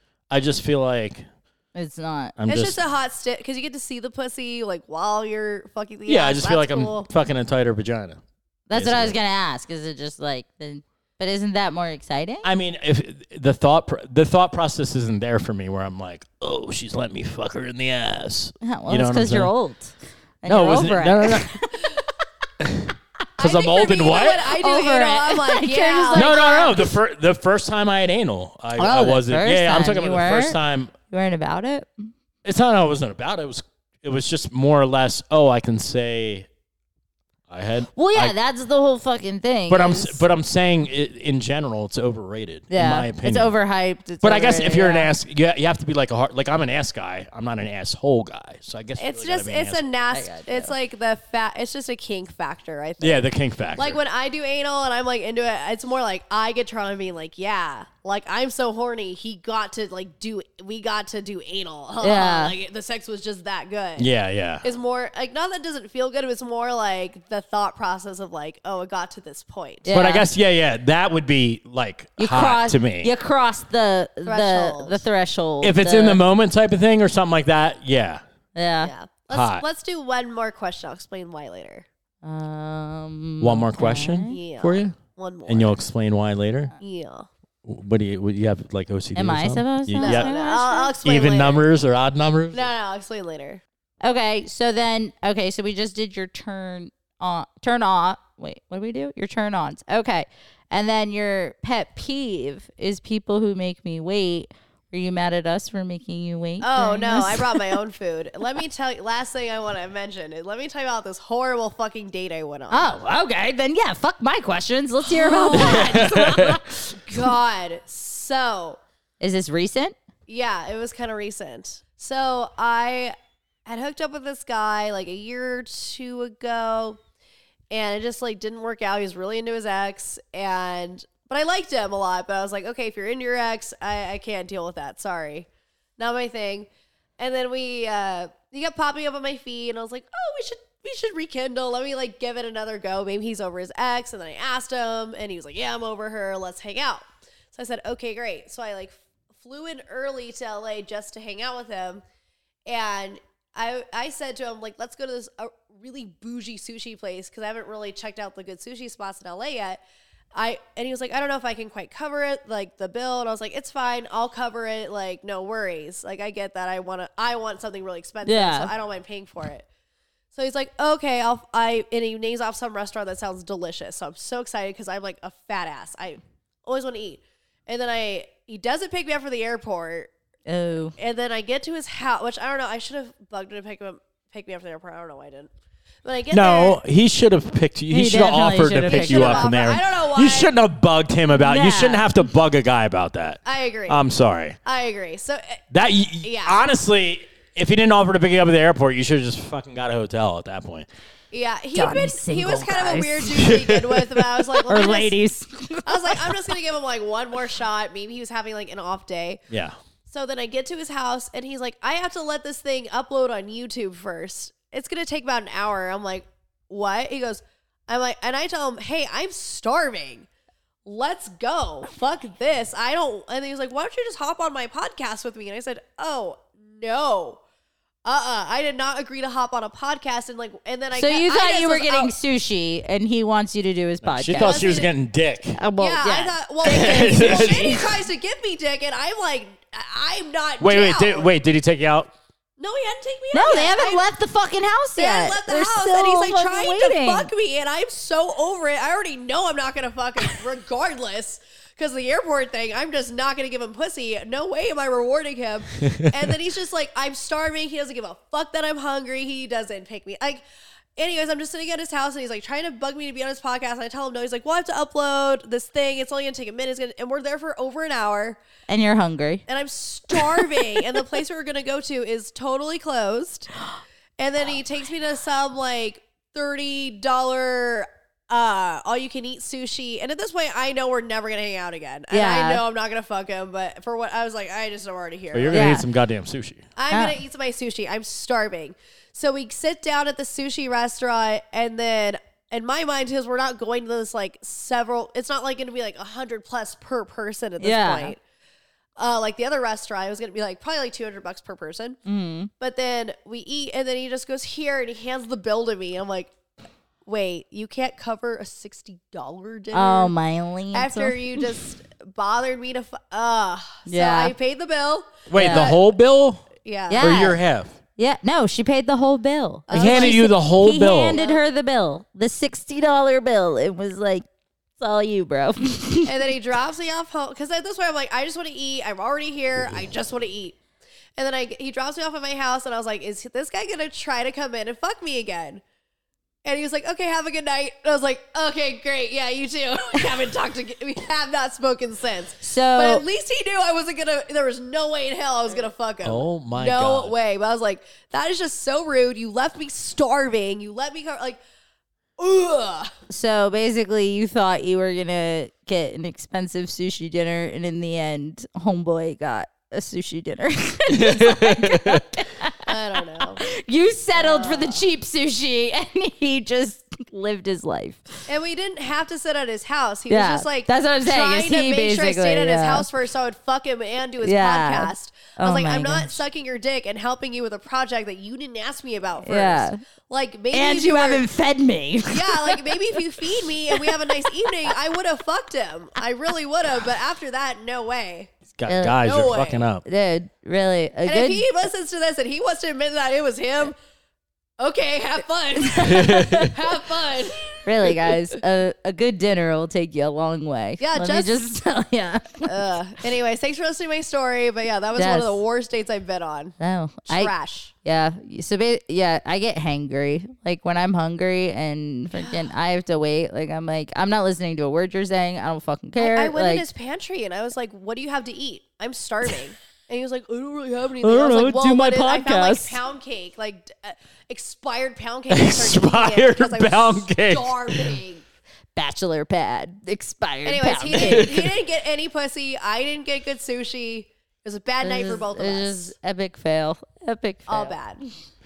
I just feel like it's not. I'm it's just. just, a hot stick because you get to see the pussy like while you're fucking the. yeah, I ass. just feel like That's cool. I'm fucking a tighter vagina. That's what I was basically. gonna ask. Is it just like the? But isn't that more exciting? I mean, if the thought pr- the thought process isn't there for me, where I'm like, oh, she's letting me fuck her in the ass. Yeah, well, You know what it's I'm because you're saying? old. And no, you're it wasn't. over No, no, no. Because I'm think for old me, and even what? when I do Over anal, it. I'm like, Karen's yeah. like- uh, Oh, no, no, no. The fir- the first time I had anal, I, I the wasn't. first Yeah, I'm time. talking You about the first weren't? time. You weren't about it. It's not. I wasn't about. It It was. It was just more or less. Oh, I can say. I had. Well, yeah, I- that's the whole fucking thing. But I'm is- s- but I'm saying it, in general, it's overrated. yeah, in my opinion. it's overhyped. It's But I guess if overrated, you're an yeah. ass, you, you have to be like a hard, like I'm an ass guy. I'm not an asshole guy. So I guess you really It's gotta just be an it's a asshole. nasty. I got It's you. like the fat. It's just a kink factor. I think. yeah, the king factor. Like when I do anal and I'm like into it, it's more like I get turned on being like, yeah, like I'm so horny. He got to like do, we got to do anal. Yeah. like the sex was just that good. yeah, yeah, It's more like not that it doesn't feel good. It was more like the thought process of like, oh, it got to this point. But I Yeah. guess yeah, yeah, that would be like you hot cross to me. You cross the the Threshold. the threshold. if it's in the moment type of thing or something like that, yeah. yeah. Yeah. Let's Hot. let's do one more question. I'll explain why later. Um. One more question Yeah. for you, One more. and you'll explain why later. yeah. What do you? What, you have like OCD? Am or I something? supposed to? You- ask yeah. my No, question? I'll, I'll explain Even later. numbers or odd numbers? No, no, I'll explain later. Okay, so then okay, so we just did your turn on turn off. Wait, what do we do? Your turn ons. Okay. And then your pet peeve is people who make me wait. Are you mad at us for making you wait? Oh during no, this? I brought my own food. Let me tell you. Last thing I want to mention. is Let me tell you about this horrible fucking date I went on. Oh, okay. Then yeah, fuck my questions. Let's hear about that. God. So Is this recent? Yeah, it was kind of recent. So I had hooked up with this guy like a year or two ago, and it just like didn't work out. He was really into his ex, and but I liked him a lot. But I was like, okay, if you're into your ex, I, I can't deal with that. Sorry, not my thing. And then we uh, he kept popping up on my feed, and I was like, oh, we should we should rekindle. Let me like give it another go. Maybe he's over his ex. And then I asked him, and he was like, yeah, I'm over her. Let's hang out. So I said, okay, great. So I like flew in early to LA just to hang out with him. And I I said to him, like, let's go to this uh, really bougie sushi place because I haven't really checked out the good sushi spots in LA yet. I and he was like, I don't know if I can quite cover it, like the bill. And I was like, it's fine, I'll cover it, like no worries. Like I get that. I want to, I want something really expensive, Yeah. so I don't mind paying for it. So he's like, okay, I'll, I, and he names off some restaurant that sounds delicious. So I'm so excited because I'm like a fat ass. I always want to eat. And then I, he doesn't pick me up from the airport. Oh. And then I get to his house, which I don't know, I should have bugged him to pick him up, pick me up from the airport. I don't know why I didn't. When I get No, he should have picked you. He, He should have definitely offered should to have pick picked you you up up. from there. I don't know why. You shouldn't have bugged him about. Nah. You shouldn't have to bug a guy about that. there, I agree. Um, I'm sorry. I agree. So uh, That y- y- Yeah. honestly, if he didn't offer to pick you up at the airport, you should have just fucking got a hotel at that point. yeah, he Done been he single, was kind of a guys. weird dude to begin with, but I was like, let me Or just- ladies. I was like, I'm just gonna give him like one more shot. Maybe he was having like an off day. Yeah. So then I get to his house and he's like, I have to let this thing upload on YouTube first. It's gonna take about an hour. I'm like, what? He goes, I'm like, and I tell him, hey, I'm starving. Let's go. Fuck this. I don't. And he was like, why don't you just hop on my podcast with me? And I said, oh no. Uh-uh. I did not agree to hop on a podcast and like and then I So ca- you I thought just you were was oh. getting out- sushi, and he wants you to do his podcast. She thought she was getting dick. Uh, well, yeah, I yeah. thought well, well Shady tries to give me dick and I'm like I- I'm not Wait, wait, down. did, wait. Did he take you out? No, he hadn't taken me out. No, they yet. haven't I- left the fucking house They yet. haven't left the They're house, still and he's like fucking trying to waiting. fuck me, and I'm so over it. I already know I'm not gonna fuck him, regardless, because the airport thing. I'm just not gonna give him pussy. No way am I rewarding him. and then he's just like, I'm starving. He doesn't give a fuck that I'm hungry. He doesn't pick me like. Anyways, I'm just sitting at his house and he's like trying to bug me to be on his podcast. And I tell him no. He's like, "Well, I have to upload this thing. It's only gonna take a minute." It's gonna, and we're there for over an hour And you're hungry. and I'm starving. and the place we were gonna go to is totally closed. And then he takes me to some like thirty dollar uh all you can eat sushi. And at this point, I know we're never gonna hang out again. And I Yeah. know I'm not gonna fuck him. But for what I was like, I just am already here. Well, you're gonna Yeah. eat some goddamn sushi. I'm Yeah. gonna eat my sushi. I'm starving. So we sit down at the sushi restaurant, and then in my mind, because we're not going to this like several, it's not like gonna be like a hundred plus per person at this Yeah. point. Uh, like the other restaurant, it was gonna be like probably like two hundred bucks per person. Mm-hmm. But then we eat, and then he just goes here and he hands the bill to me. I'm like, wait, you can't cover a sixty dollar dinner Oh my lord. after you just bothered me to. Fu- uh, so Yeah. I paid the bill. Wait, the Yeah. whole bill Oh. Yeah. or your half? Yeah, no, she paid the whole bill. Oh. He handed you the whole he bill. handed her the bill, the sixty dollar bill. It was like, it's all you, bro. and then he drops me off home because at this point I'm like, I just want to eat. I'm already here. I just want to eat. And then I he drops me off at my house, and I was like, Is this guy gonna try to come in and fuck me again? And he was like, Okay, have a good night. And I was like, Okay, great. Yeah, you too. we haven't talked to we have not spoken since. But so at least he knew I wasn't gonna. There was no way in hell I was gonna fuck him. Oh my no God. way. But I was like, that is just so rude. You left me starving. You let me go. Like, ugh. so basically, you thought you were gonna get an expensive sushi dinner, and in the end, homeboy got a sushi dinner. I don't know. you settled for the cheap sushi, and he just lived his life. And we didn't have to sit at his house. He Yeah, was just like that's what I'm saying, Trying is to he make sure I stayed basically, at his yeah. house first, so I would fuck him and do his Yeah. podcast. I was Oh like, my I'm not gosh. sucking your dick and helping you with a project that you didn't ask me about first. Yeah. Like maybe And if you were- haven't fed me. Yeah, like maybe if you feed me and we have a nice evening, I would have fucked him. I really would have. But after that, no way. God, Uh, guys, no you're way. fucking up. Dude, really, a And if good he listens to this and he wants to admit that it was him, okay, have fun. have fun. Really, guys, a, a good dinner will take you a long way. Yeah, Let just- me just tell you. Ugh. Anyways, thanks for listening to my story. But yeah, that was one Yes. of the worst dates I've been on. No, I Trash. yeah. So ba- yeah, I get hangry. Like when I'm hungry and freaking, I have to wait. Like I'm like, I'm not listening to a word you're saying. I don't fucking care. I went like, in his pantry and I was like, "What do you have to eat? I'm starving." and he was like, "I don't really have anything." I, don't was know, like, well, do my what is-" I found like podcast. pound cake, like d- uh, expired pound cake. I started eating Expired it because I was pound cake. Starving. bachelor pad expired. Anyways, pound he cake. didn't, he didn't get any pussy. I didn't get good sushi. It was a bad night It for was- both of it us. was epic fail. Epic fail. All bad.